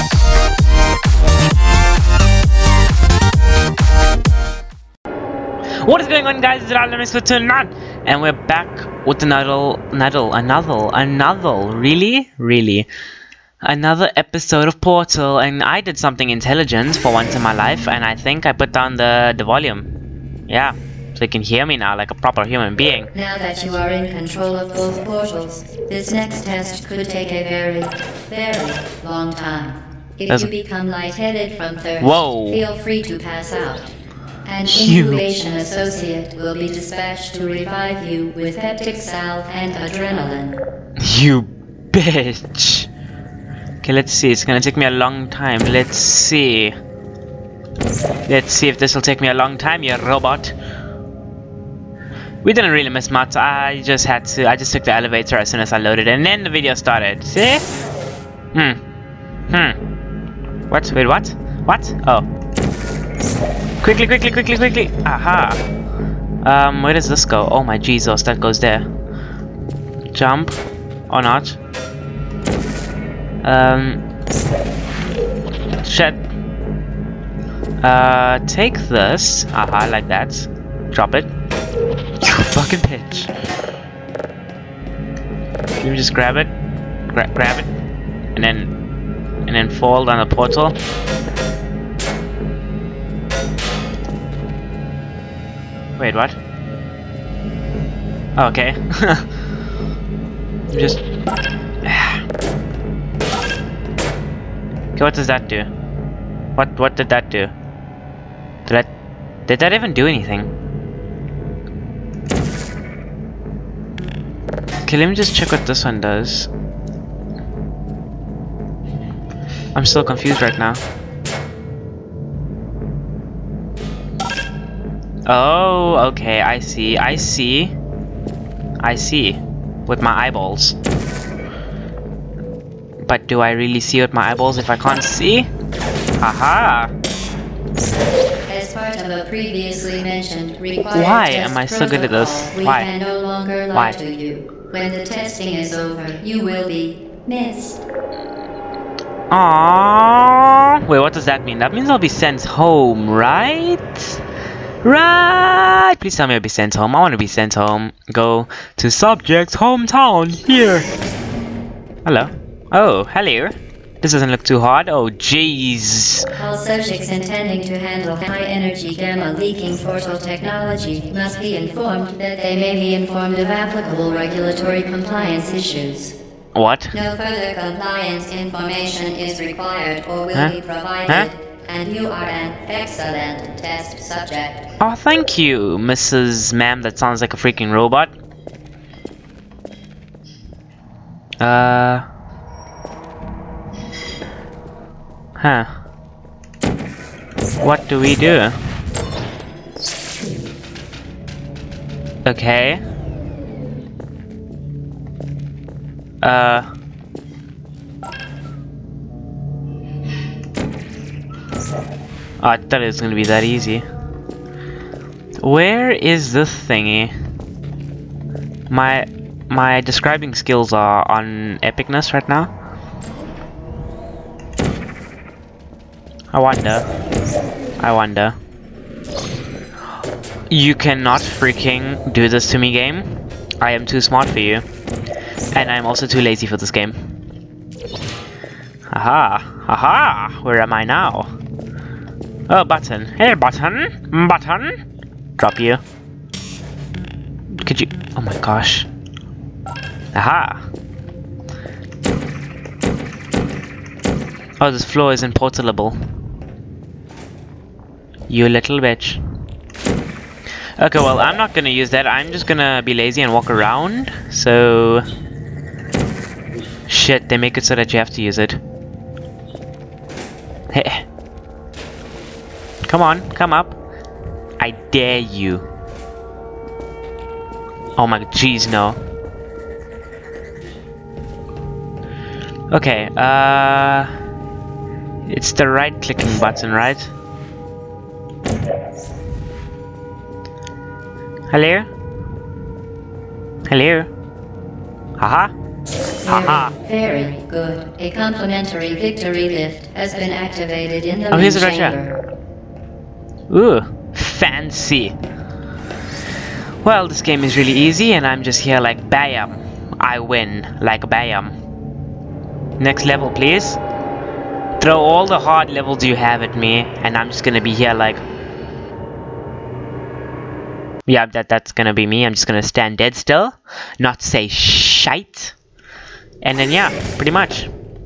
is going on guys, it's Alamis with Tunan and we're back with another, another, another, another, really, really, another episode of Portal. And I did something intelligent for once in my life and I think I put down the, the volume, yeah, so you can hear me now like a proper human being. Now that you are in control of both portals, this next test could take a very, very long time. If That's- you become lightheaded from thirst, Whoa. feel free to pass out. An incubation associate will be dispatched to revive you with peptic salve and adrenaline. You bitch. Okay, let's see. It's gonna take me a long time. Let's see. Let's see if this will take me a long time, you robot. We didn't really miss much. I just had to. I just took the elevator as soon as I loaded, and then the video started. See? Hmm. Hmm. What? Wait, what? What? Oh. Quickly, quickly, quickly, quickly. Aha. Um, where does this go? Oh my Jesus, that goes there. Jump. Or not. Um. Shit. Uh, take this. Aha, like that. Drop it. You fucking bitch. You just grab it? Gra grab it. And then. And then fall down the portal. Wait, what? Oh, okay. just. okay, what does that do? What what did that do? Did that did that even do anything? Okay, let me just check what this one does. I'm still confused right now. Oh, okay, I see, I see. I see. With my eyeballs. But do I really see with my eyeballs if I can't see? Haha! As part of a previously mentioned required Why am I so good at this? Why? can no longer lie Why? When the testing is over, you will be missed. Aww. Wait, what does that mean? That means I'll be sent home, right? Right! Please tell me I'll be sent home. I want to be sent home. Go to subject's hometown here. Hello. Oh, hello. This doesn't look too hard. Oh, jeez. All subjects intending to handle high-energy gamma-leaking portal technology must be informed that they may be informed of applicable regulatory compliance issues. What? No further compliance information is required or will Huh? be provided, Huh? and you are an excellent test subject. Oh, thank you, Mrs. Ma'am. That sounds like a freaking robot. Uh. Huh. What do we do? Okay. Uh. Oh, I thought it was gonna be that easy. Where is this thingy? My my describing skills are on epicness right now. I wonder. I wonder. You cannot freaking do this to me, game. I am too smart for you. And I'm also too lazy for this game. Aha! Aha! Where am I now? Oh, button. Hey, button! Button! Drop you. Could you... Oh my gosh. Aha! Oh, this floor isn't portalable. You little bitch. Okay, well, I'm not gonna use that. I'm just gonna be lazy and walk around. So... Shit, they make it so that you have to use it. Hey. Come on, come up. I dare you. Oh my jeez, no. Okay, uh... It's the right clicking button, right? Hello? Hello? Haha? Aha. Very good. A complimentary victory lift has been activated in the Oh, here's it right Ooh, fancy. Well, this game is really easy, and I'm just here like bam. I win, like bam. Next level, please. Throw all the hard levels you have at me, and I'm just gonna be here like. Yeah, that that's gonna be me. I'm just gonna stand dead still, not say shite, and then yeah, pretty much.